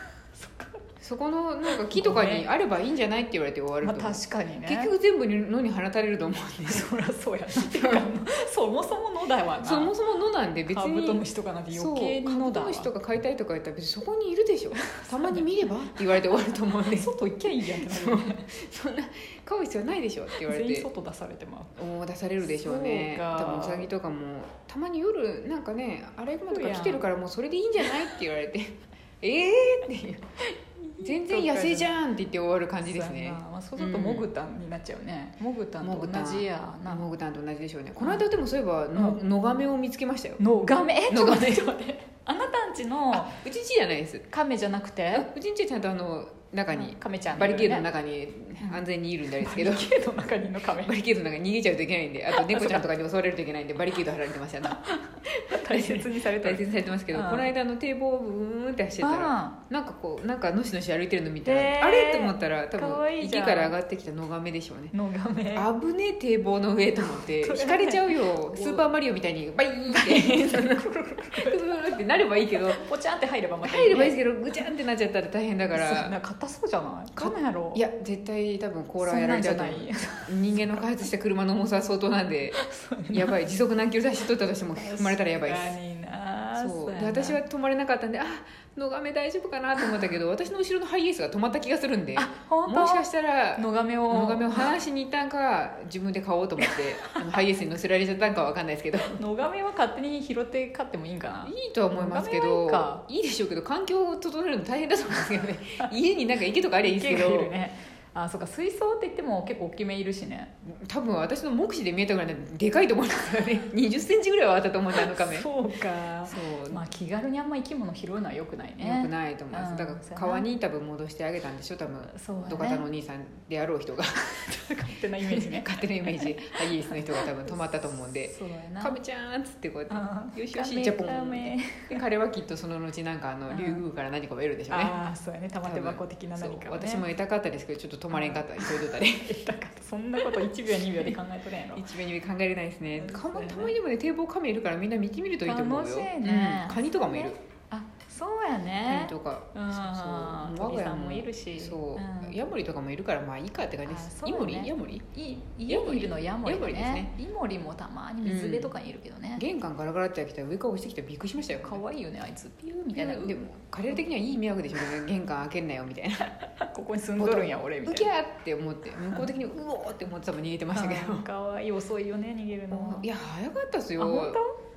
そこのなんか木とかにあればいいんじゃないって言われて終わるまとあ思う、確かにね結局全部に野に放たれると思うんでそりゃそうやなてか そもそも野だわなそもそも野なんで別にカブトムシとかなんてそう余計に野カだブトわムシとか飼いたいとか言ったら別にそこにいる でしょたまに見ればって言われて終わると思うんでそ外行きゃいいやんってなるよねんな飼う必要ないでしょって言われ全員て外出されてま思い出されるでしょうねそうか多分ウサギとかもたまに夜なんかねアライグマとか来てるからもうそれでいいんじゃないって言われて ええっていう全然野生じゃんって言って終わるう感じですねそうやなまあ、そうするとモグタンになっちゃうね、モグタンと同じやなモグタンと同じでしょうねこの間でもそういえばのう野亀を見つけましたよのガメえちょっと待ってちょっと待ってあなたんちのうちんちじゃないですカメじゃなくてうちんちはちゃんとあの中にカメちゃんバリケードの中中にうん安全にいるんですバけリどケードの中にいるのカメバリケードの中に逃げちゃうといけないんであと猫ちゃんとかに襲われるといけないんでバリケード張られてましたね大切にされた大切にされてますけどうんこの間あの堤防をブーンって走ってたらあなんかこうなんかのしのし歩いてるの見たら、えーあれと思ったら多かわ分いいじゃ池んから上がってきた野亀でしょうねのガメ危ねえ堤防の上と思 って本当だね引かれちゃうよスーパーマリオみたいにバイーンってそんなってなればいいけどポチャンって入ればまた入ればいいいですけどぐちゃんってなっちゃったら大変だかかららな硬そうじゃないガメやろいや絶対多分コーラそーやんらなんれじちゃゃうとな思いう人間の開発した車の重さは相当な んでやばい時速何キロ出して取ったとしても 踏まれたらやばいで確すかになそうやでな私は止まれなかったんであ野亀大丈夫かなと思っ たけど私の後ろのハイエースが止まった気がするんで本当もしかしたら野亀を野亀を話しに行ったんか自分で買おうと思ってあのハイエースに乗せられちゃったんかわかんないで すけど野亀は勝手に拾って飼ってもいいんかないいとは思いますけ野ど亀はいいでしょうけど環境を整えるの大変だと思うんですけど ね家になんか池とかありゃいいですけ池がいどるねあそうか水槽って言っても結構大きめいるしね多分私の目視で見えたぐらいなんででかいと思うんですよね2 0センチぐらいはあったと思うんであのカメそうそうかままあ気軽にあんま生き物拾うのはよくないねよくないと思います、うんだから川に多分戻してあげたんでしょ多分そうやね土方のお兄さんであろう人が手なイメージね 勝手なイメージイギリスの人が多分泊まったと思うんでそうだよ「なカメちゃん」っつってこうやってあーよしよしジャポンダメで彼はきっとその後なんかあうのん竜宮から何かを得るんでしょうねああそうやね玉手箱的な何か、ね、そう私も得たかったですけどちょっと泊まれんかったりそういうたりだからそんなこと1秒2秒で考えとれんやろ 一面に考えれないですねうんかもそうやねたまにでもね堤防カメいるからみんな見てみるといいと思うよ楽しいねうんカニとかもいるあそうやカニねとかうんそうそう鳥さんもいるしそう、うんヤモリとかもいるからまあいいかって感じであす、そうイだモねリヤモリい家にいるのヤモリだねヤモリでイモリもたまに水辺とかにいるけどね、玄関ガラガラって来たら上から落ちてきたらびっくりしましたよ可愛いよねあいつピューみみたたいいななでも彼ら的にはいい迷惑でしょうね玄関開けんなよみたいなここに住んどるんや俺みウたキいなャーって思って向こう的にうおーって思って多分逃げてましたけど可愛い遅いよね逃げるの いや早かったですあよ本